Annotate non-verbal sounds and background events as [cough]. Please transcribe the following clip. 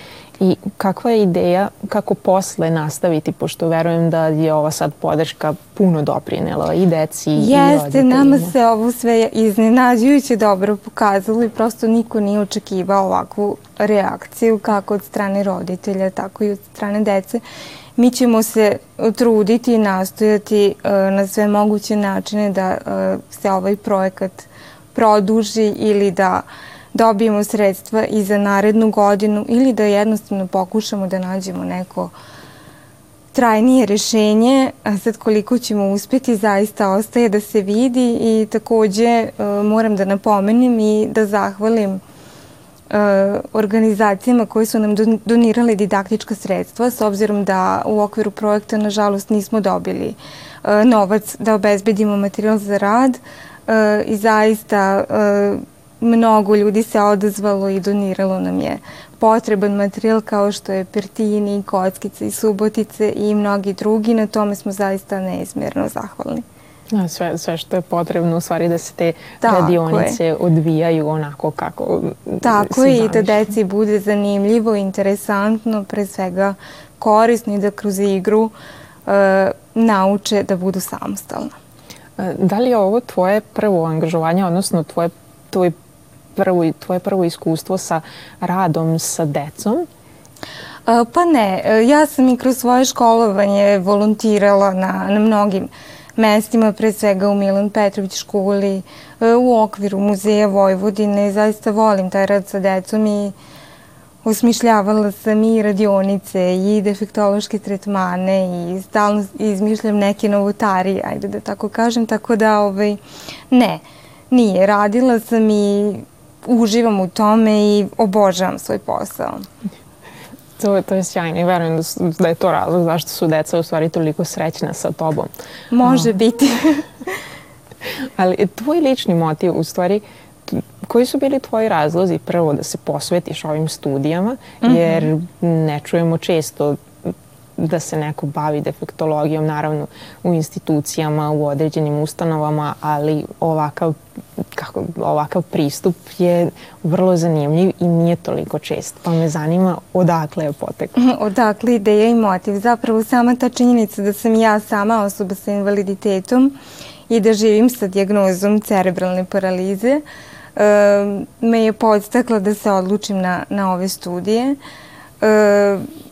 I kakva je ideja kako posle nastaviti, pošto verujem da je ova sad podrška puno doprinela i deci Jeste, i roditeljima. nama se ovo sve iznenađujuće dobro pokazalo i prosto niko nije očekivao ovakvu reakciju kako od strane roditelja, tako i od strane dece. Mi ćemo se truditi i nastojati uh, na sve moguće načine da uh, se ovaj projekat produži ili da dobijemo sredstva i za narednu godinu ili da jednostavno pokušamo da nađemo neko trajnije rešenje, a sad koliko ćemo uspeti zaista ostaje da se vidi i takođe uh, moram da napomenem i da zahvalim E, organizacijama koje su nam donirale didaktička sredstva s obzirom da u okviru projekta nažalost nismo dobili e, novac da obezbedimo materijal za rad e, i zaista mnogo ljudi se odazvalo i doniralo nam je potreban materijal kao što je pertini, kockice i subotice i mnogi drugi. Na tome smo zaista neizmjerno zahvalni. Da, sve, sve što je potrebno u stvari da se te Tako radionice je. odvijaju onako kako Tako je i da deci bude zanimljivo, interesantno, pre svega korisno i da kroz igru e, nauče da budu samostalna. E, da li je ovo tvoje prvo angažovanje, odnosno tvoje, tvoj prvo, tvoje prvo iskustvo sa radom sa decom? E, pa ne, ja sam i kroz svoje školovanje volontirala na, na mnogim mestima, pre svega u Milan Petrović školi, e, u okviru Muzeja Vojvodine. Zaista volim taj rad sa decom i osmišljavala sam i radionice i defektološke tretmane i stalno izmišljam neke novotarije, ajde da tako kažem, tako da ovaj, ne, nije. Radila sam i uživam u tome i obožavam svoj posao. To, to je sjajno i verujem da, su, da je to razlog zašto su deca u stvari toliko srećna sa tobom. Može biti. [laughs] Ali tvoj lični motiv u stvari koji su bili tvoji razlozi prvo da se posvetiš ovim studijama, mhm. jer ne čujemo često da se neko bavi defektologijom, naravno u institucijama, u određenim ustanovama, ali ovakav, kako, ovakav pristup je vrlo zanimljiv i nije toliko čest. Pa me zanima odakle je poteklo. [laughs] Odakle ideja i motiv. Zapravo sama ta činjenica da sam ja sama osoba sa invaliditetom i da živim sa diagnozom cerebralne paralize me je podstakla da se odlučim na, na ove studije